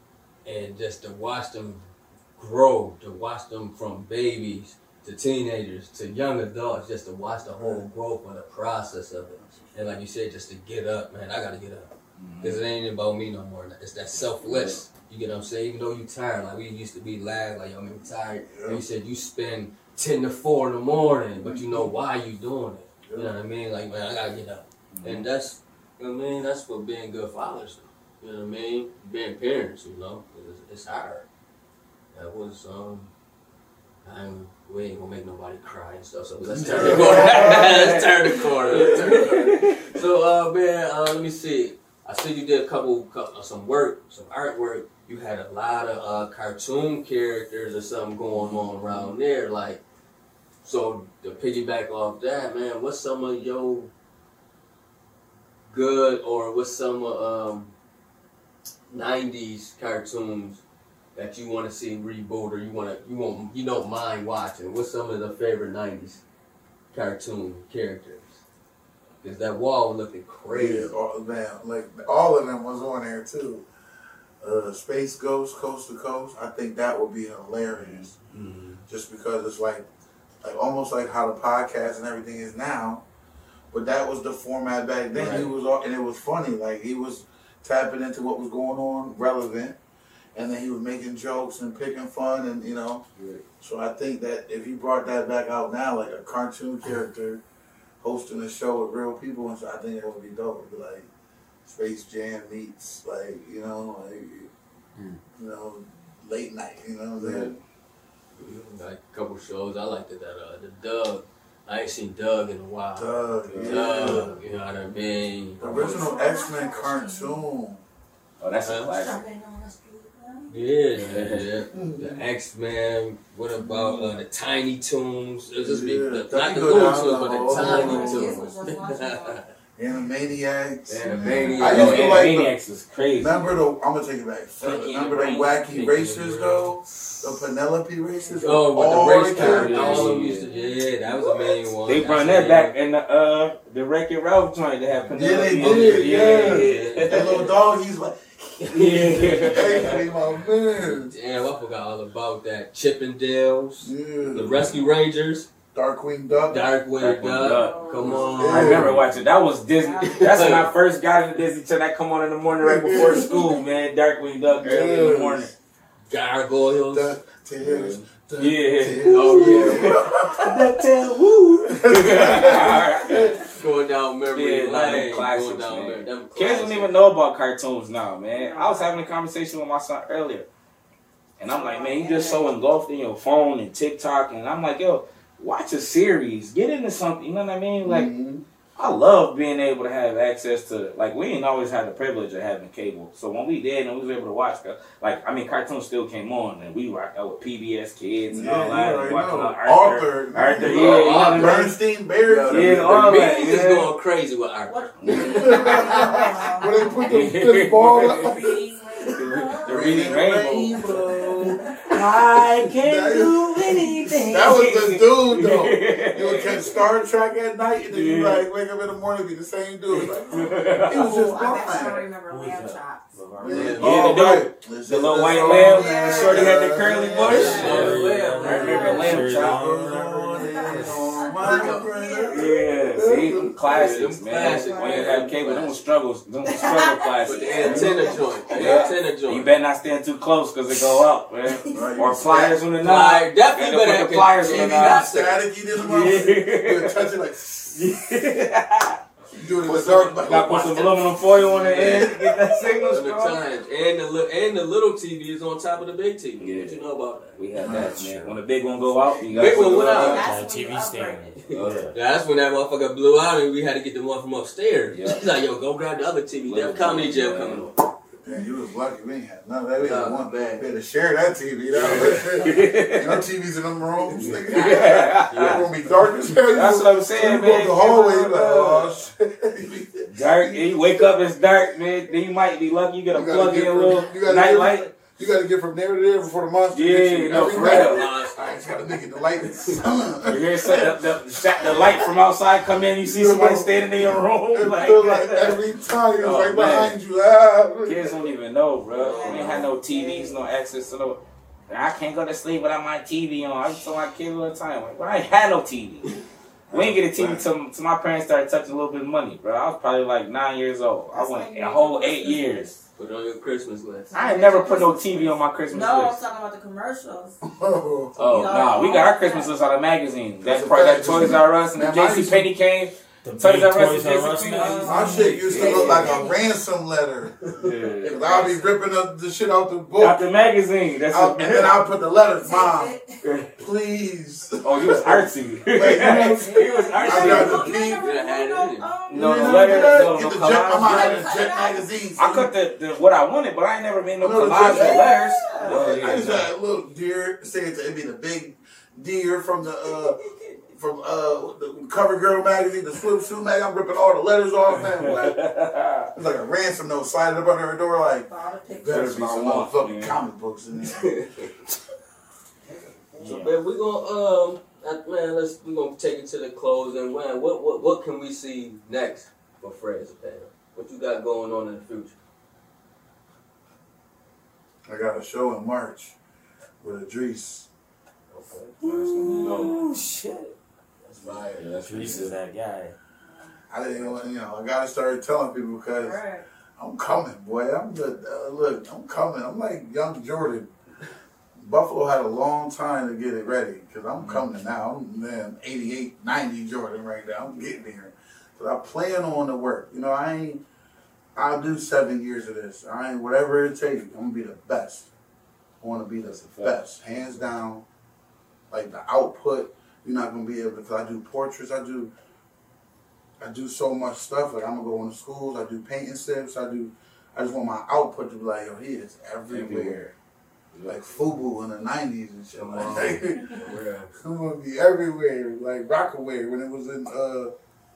And just to watch them grow, to watch them from babies to teenagers to young adults, just to watch the whole growth and the process of it. And like you said, just to get up, man, I gotta get up. Mm-hmm. Cause it ain't about me no more. It's that selfless. You get what I'm saying? Even though you tired, like we used to be lads, like yo, man, we tired. And you said you spend ten to four in the morning, but you know mm-hmm. why you doing it. You know what I mean? Like man, I gotta get up. And mm-hmm. that's, you know what I mean? That's what being good fathers. You know what I mean? Being parents, you know, it's, it's hard. That was um, I'm, we ain't gonna make nobody cry and stuff. So let's turn the corner. let's turn the corner. Let's turn the corner. So uh, man, uh, let me see. I see you did a couple, cou- uh, some work, some artwork. You had a lot of uh, cartoon characters or something going on around there. Like, so to piggyback off that, man, what's some of your good or what's some of um, '90s cartoons that you want to see reboot or you want to you want you don't mind watching? What's some of the favorite '90s cartoon characters? Because that wall looking crazy. Yeah, all, man, like all of them was on there too. Uh, Space Ghost, Coast to Coast. I think that would be hilarious, Mhm. just because it's like, like almost like how the podcast and everything is now. But that was the format back then. He was, all, and it was funny. Like he was tapping into what was going on, relevant, and then he was making jokes and picking fun, and you know. Right. So I think that if he brought that back out now, like a cartoon character hosting a show with real people, and so I think it would be dope. It'd be like Space Jam meets like you know like Hmm. you know late night. You know what I'm saying? Like a couple shows, I liked it. That uh, the Doug. I ain't seen Doug in a while. Doug, yeah. Doug, you know what I mean? The original X Men cartoon. Oh, that's a classic. Jumping the. Yeah, yeah, yeah. The X Men. What about uh, the Tiny Toons? It was just be, Yeah, the, not the could Looney Tunes, but the Tiny Yeah, Toons. it. Animaniacs. I Yo, used to like the- Animaniacs is crazy. Remember the? I'm gonna take it back. further. Remember the the wacky Brain. racers though? The Penelope racers. Oh, with All the race the car, characters. all of them used to. Yeah, that was a main one. They brought that back in the uh the Wreck It Ralph joint. They have Yeah, they did. Yeah. Yeah. That little dog. He's like, Yeah. hey, my man. Damn, I forgot all about that. Chip 'n Dale's, the Rescue Rangers, Darkwing Duck. Darkwing Darkwing Duck. Duck. Come on. I remember watching. That was Disney. That's when I first got into Disney Channel. I come on in the morning right before school, man. Darkwing Duck early in the morning. Gargoyles. Duck tails. Duck Yeah. tails. Oh, Ducktail, woo. Going down memory Yeah, like them lane. classics, going down man. memory. Them Kids don't even know about cartoons now, man. I was having a conversation with my son earlier. And I'm like, man, you just so engulfed in your phone and TikTok. And I'm like, yo, watch a series. Get into something. You know what I mean? Like, Mhm. I love being able to have access to, like, we ain't always had the privilege of having cable. So when we did and we was able to watch, like, I mean, cartoons still came on. And we rocked out with PBS Kids and Yeah, all you that. already watching know. all Arthur. Arthur. Arthur, yeah. You know what I mean? Berenstain Bears. Yeah, all The that, memes is yeah. going crazy with Arthur. When they put the fifth ball out. The Reading Rainbow. I can That- do anything. That was the dude though. It was catch Star Trek at night, and then you Yeah. like wake up in the morning be the same dude. Like, he was Oh, just I bet you don't blind. remember lamb chops. Yeah, Yeah, oh, the right. The little white lamb, the shorty had the curly bush. Yeah, lamb. I remember lamb chop. Yeah, see, classics, Them man. classics, When you man. have cable, them was struggles, them was struggle With classics. the antenna joint. The antenna joint. You better not stand too close because it go up, man. Right, Or you pliers on the Plier, knob. definitely Gotta better put the pliers on TV the not knob. staticky this motherfucker. You touch it like you do it in the dark. Like, Got put some aluminum foil on the end to get that signal On the strong. times. And the li- and the little TV is on top of the big TV. Yeah. What you know about that? We had that, man. When the big one go out, you got Big one to went out. That's Yeah, when TV you stand. Oh, yeah. Yeah, that's when that motherfucker blew out and we had to get the one from upstairs. Yeah. He's like, yo, go grab the other TV. Little Def Comedy TV, Jail man. coming on. Man, you was lucky. We ain't had none of that. We had one. man. We had to share that TV. You know, you know TVs in them rooms. Yeah. It's gonna be dark as hell. That's what I'm saying, You go man. up the hallway, you like, oh shit. Dark. and You wake up, it's dark, man. Then you might be lucky. You get a You plug in a little you gotta get- light. You gotta get from there to there before the monster Yeah, gets you. no, Every for night. real. I just gotta make it the light. You hear some, the, the, the light from outside come in. You see somebody standing in your room. It Like, feel like every time it's Oh, like man. behind you. Ah. Kids don't even know, bro. We ain't had no TVs, no access to no. I can't go to sleep without my TV on. I tell my kids all the time, like, well, I ain't had no TV. We ain't get a TV till, till my parents started touching a little bit of money, bro. I was probably like nine years old. I That's went like a whole Christmas eight years. List. Put it on your Christmas list. I ain't never put no TV on my Christmas list. No, I'm talking about the commercials. Oh. Oh, No. nah, we got our Christmas list out of magazines. That That's a part, that. Toys R Us and the Man, JC used Penney came. The Toys R Us Toys and R Us JC magazines. My shit used to look like a ransom letter. Yeah. Cause I'll be ripping up the shit out the book. Out the magazine. That's I'll- and then I'll put the letters, mom, please. Oh, you was artsy. Wait, he was I artsy. got the You pink. never Yeah, I had it no, in. um, No, You the letter- you no, the the jet, I'm collage out letter. of jet magazine. I cut the, the what I wanted, but I ain't never made no No, the collage jet- with letters. Yeah. Oh, I just had a little deer. Say it, it'd be the big deer from the uh from uh the Cover Girl magazine, the swimsuit mag. I'm ripping all the letters off, man. What? It's like a ransom note sliding up under her door, like All the pictures. better be some what I want, motherfucking man. comic books in there. So, man, we gonna um, uh, man, let's we gonna take it to the close and man, what what what can we see next for Fredz da artist? What you got going on in the future? I got a show in March with Idris. Okay, Oh shit. That's fire. Yeah, that's Reese is that guy. I didn't, you know, I gotta start telling people because Right. I'm coming, boy. I'm good. Uh, look, I'm coming. I'm like young Jordan. Buffalo had a long time to get it ready because I'm coming now. I'm man, 88, 90 Jordan right now. I'm getting here. But I plan on the work. You know, I ain't, I'll do seven years of this. I ain't, whatever it takes, I'm going to be the best. I want to be the best, hands down. Like the output, you're not going to be able to, because I do portraits, I do, I do so much stuff. Like I'm gonna go into schools. I do painting steps. I do. I just want my output to be like, yo, he is everywhere. Everywhere. Like Fubu in the '90s and shit. Wow. Like, Yeah. I'm gonna be everywhere. Like Rocawear when it was in uh,